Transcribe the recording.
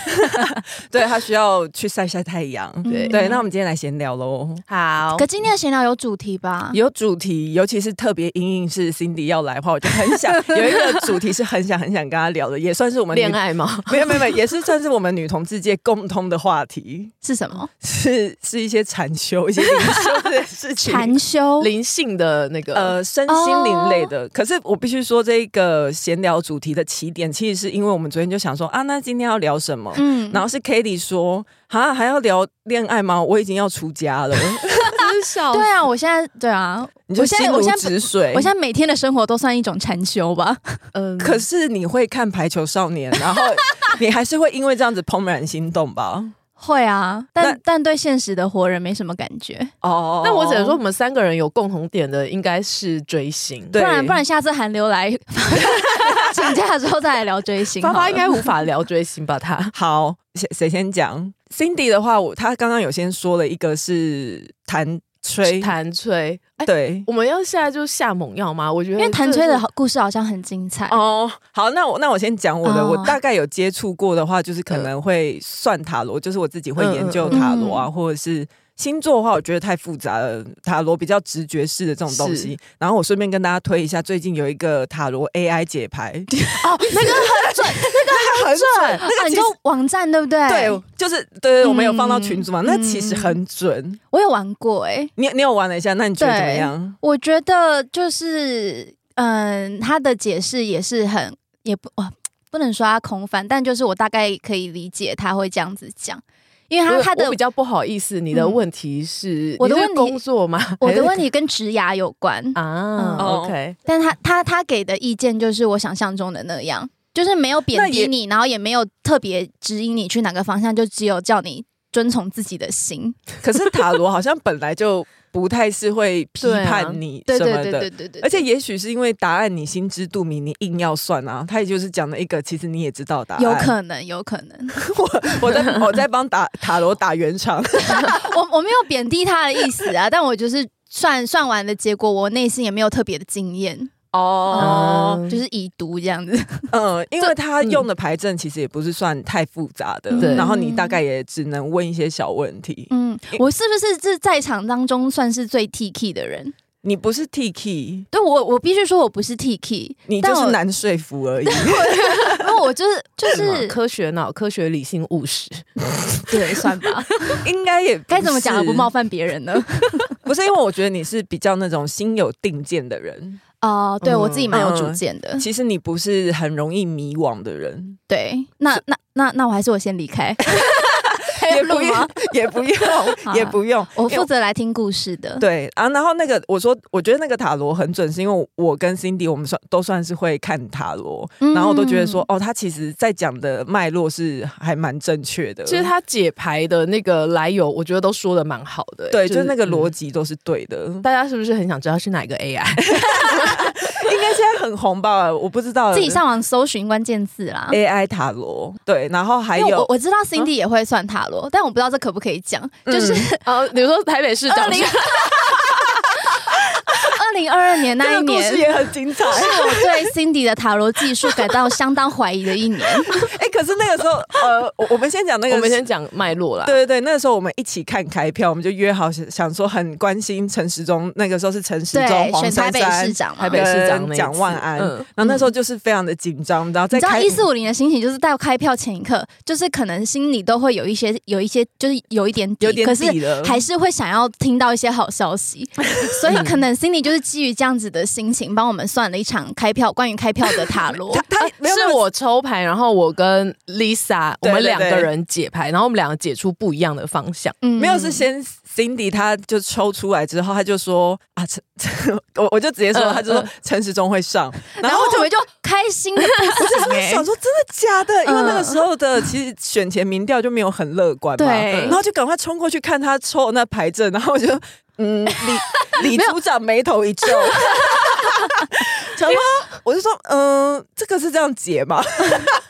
对他需要去晒晒太阳。嗯对对，那我们今天来闲聊喽。 好可，今天的闲聊有主题吧？有主题，尤其是特别阴影是 Cindy 要来的话，我就很 想有一个主题是很想很想跟他聊的，也算是我们女恋爱吗？ 没有没有没有，也是算是我们女同志界共通的话题， 是什么？是是一些禅修、一些灵 修的事情。禅修。灵性的那个，呃，身心灵类的。哦可是我必须说，这个闲聊主题的起点，其实是因为我们昨天就想说啊，那今天要聊什么？嗯然后是 k a t i e 说啊，还要聊恋爱吗？我已经要出家 了，真笑对啊，我现在对啊，你就我现心在如我现在止水。我现在每天的生活都算一种禅修吧。 嗯，可是你会看《排球少年》，然后你还是会因为这样子怦然心动 吧？会啊，那但但对现实的活人没什么感觉。哦，那我只能说，我们三个人有共同点的应该是追星。对不然不然下次寒流来 请假之后再来聊追星好 发了。发应该无法聊追星吧？ 她好，谁谁先讲？Cindy 的话，我她刚刚有先说了一个是弹吹，弹吹，哎，对。我们要现在就下猛药吗？我觉得因为弹这吹的是好故事好像很精彩。哦，好，那我那我先讲我的，哦嗯我大概有接触过的话，就是可能会算塔罗，就是我自己会研究塔罗啊，嗯嗯嗯或者是星座的话，我觉得太复杂了，塔罗比较直觉式的这种东西是。然后我顺便跟大家推一下，最近有一个塔罗 AI 解牌， 哦，那个很 准，很准，那啊个你其就实。网站对不对？对，就是对对，对我们有放到嗯群组嘛，那其实嗯很准。我有玩过哎、你你有玩了一下，那你觉得怎么对样？ 我觉得就是，嗯，他的解释也是很，也不哇，不能说他空泛，但就是我大概可以理解他会这样子讲，因为我他他的我比较不好意思，你的嗯问题是我的你是问题工作吗？我哎的问题题跟职涯有关，啊嗯，OK，但他他他给的意见就是我想象中的那样，就是没有那贬也低你，然后也没有特别指引你去哪个方向，就只有叫你遵从自己的心。可是塔罗好像本来就不太是会批判你对什对么对的对，对对，而且也许是因为答案你心知肚明，你硬要算啊，他也就是讲了一个其实你也知道的答案。有可能，有可能， 我在我在帮打塔罗打圆场， 我我没有贬低他的意思啊，但我就是算算完的结果，我内心也没有特别的经验，哦，嗯就是已读这样子。 嗯，因为他用的牌阵其实也不是算太复杂的，对然后你大概也只能问一些小问题，嗯，我是不是是在场当中算是最 T K 的人？你不是 T K，对我，我必须说我不是 T K，你但就是我难说服而已。因为我就是 就嘛是科学脑、科学理性、务实。对，算吧，应该也不该怎么讲而啊是不冒犯别人 呢？不是因为我觉得你是比较那种心有定见的人，哦，对我自己蛮有主嗯见的。其实你不是很容易迷惘的 人，对，那那那那我还是我先 离开，还有也录不吗啊用？，也不用，也不用。我因负为责来听故事的。对啊，然后那个我说，我觉得那个塔罗很准，是因为我跟 Cindy 我们算都算是会看塔罗，嗯然后都觉得说，哦，他其实在讲的脉络是还蛮正确的，呃其实他解牌的那个来由，我觉得都说的蛮好的、欸嗯对，就是嗯那个逻辑、辑都是对的，嗯大家是不是很想知道是哪一个 AI？ 应该现在很红吧？我不知道 自己上网搜寻关键字啦。 AI 塔罗，对，然后哎还因为我有嗯我知道 Cindy 也会算塔罗，但我不知道这可不可以讲，就是 哦，你说台北市二长零 二零二二年那这一个故年，事也很精 彩。哎是我对 Cindy 的塔罗技术感到相当怀疑的 一年。哎、可是那个时候，呃，我我们先讲那个，我们先讲脉络啦。对对对，那个时候我们一起看开票，我们就约好想想说很关心陈时中，那个时候是陈时中、对，黄选珊台北珊市。长嘛，台北市长跟那一蒋次万安嗯然后那时候就是非常的紧张，然后在你知道开一四五零的心情就是到开票前一刻，就是可能心里都会有一些有一些就是有一点底，有点可底是了，还是会想要听到一些好 消息，所以嗯可能心里就是基于这样子的心情，帮我们算了一场开票关于开票的塔罗 他。他没有那是么我抽牌，然后我跟 Lisa 我对们对两个对人解牌，然后我们两个解出不一样的方向。嗯没有是先 Cindy 他就抽出来之后，他就说啊陈， 我我就直接说，嗯他就说嗯陈时中会上，然然后后欸我们就开心 的不 行哎、想说真的假的？因为那个嗯时候的其实选前民调就没有很乐观嘛，对然后就赶快冲过去看他抽的那牌阵，然后我就嗯， 李李组长眉头一皱。想说，我就说，嗯、这个是这样解 吗？